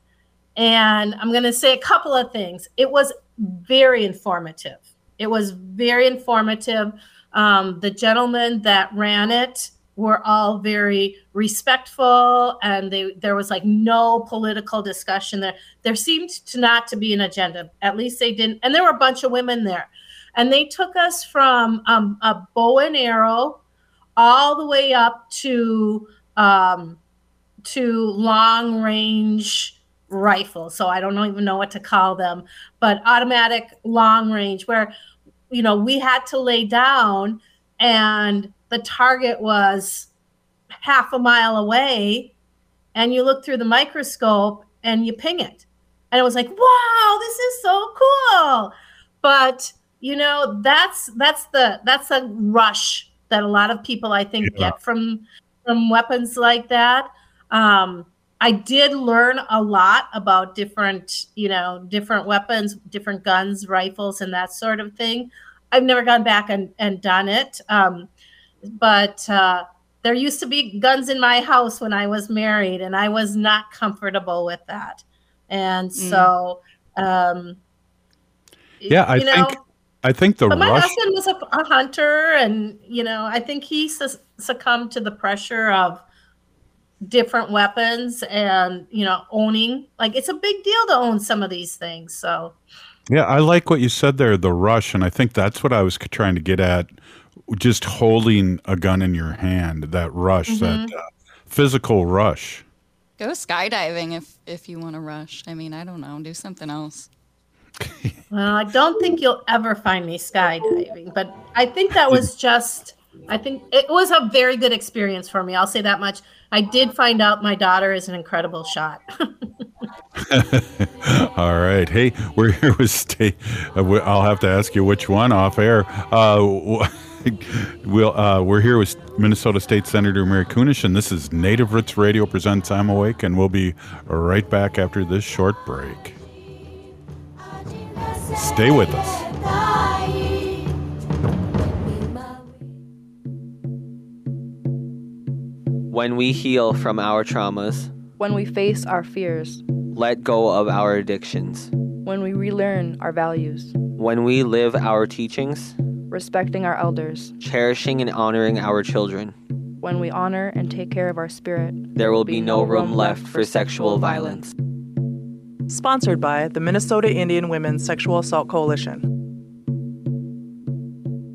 And I'm going to say a couple of things. It was very informative. It was very informative. Um, the gentleman that ran it were all very respectful, and they, there was like no political discussion there. There seemed to not to be an agenda. At least they didn't. And there were a bunch of women there. And they took us from um, a bow and arrow all the way up to um, to long range rifles. So I don't even know what to call them, but automatic long range, where you know we had to lay down and the target was half a mile away, and you look through the microscope and you ping it, and it was like, wow, this is so cool. But you know that's that's the that's a rush that a lot of people I think Yeah. get from from weapons like that. Um, I did learn a lot about different, you know, different weapons, different guns, rifles, and that sort of thing. I've never gone back and, and done it. Um, but uh, there used to be guns in my house when I was married, and I was not comfortable with that. And so, um, Yeah, I know, think I think the but my rush. husband was a, a hunter, and you know, I think he sus- succumbed to the pressure of different weapons and you know owning. Like it's a big deal to own some of these things. So Yeah, I like what you said there, the rush, and I think that's what I was trying to get at. Just holding a gun in your hand, that rush, Mm-hmm. that uh, physical rush. Go skydiving if if you want to rush. I mean, I don't know. Do something else. Well, I don't think you'll ever find me skydiving, but I think that was just, I think it was a very good experience for me. I'll say that much. I did find out my daughter is an incredible shot. All right, hey, we're here with state. Uh, I'll have to ask you which one off air. Uh, w- we'll uh, we're here with Minnesota State Senator Mary Kunesh, and this is Native Roots Radio presents I'm Awake, and we'll be right back after this short break. Stay with us. When we heal from our traumas, when we face our fears, let go of our addictions, when we relearn our values, when we live our teachings, respecting our elders, cherishing and honoring our children, When we honor and take care of our spirit, There will be no room left for sexual violence. Sponsored by the Minnesota Indian Women's Sexual Assault Coalition.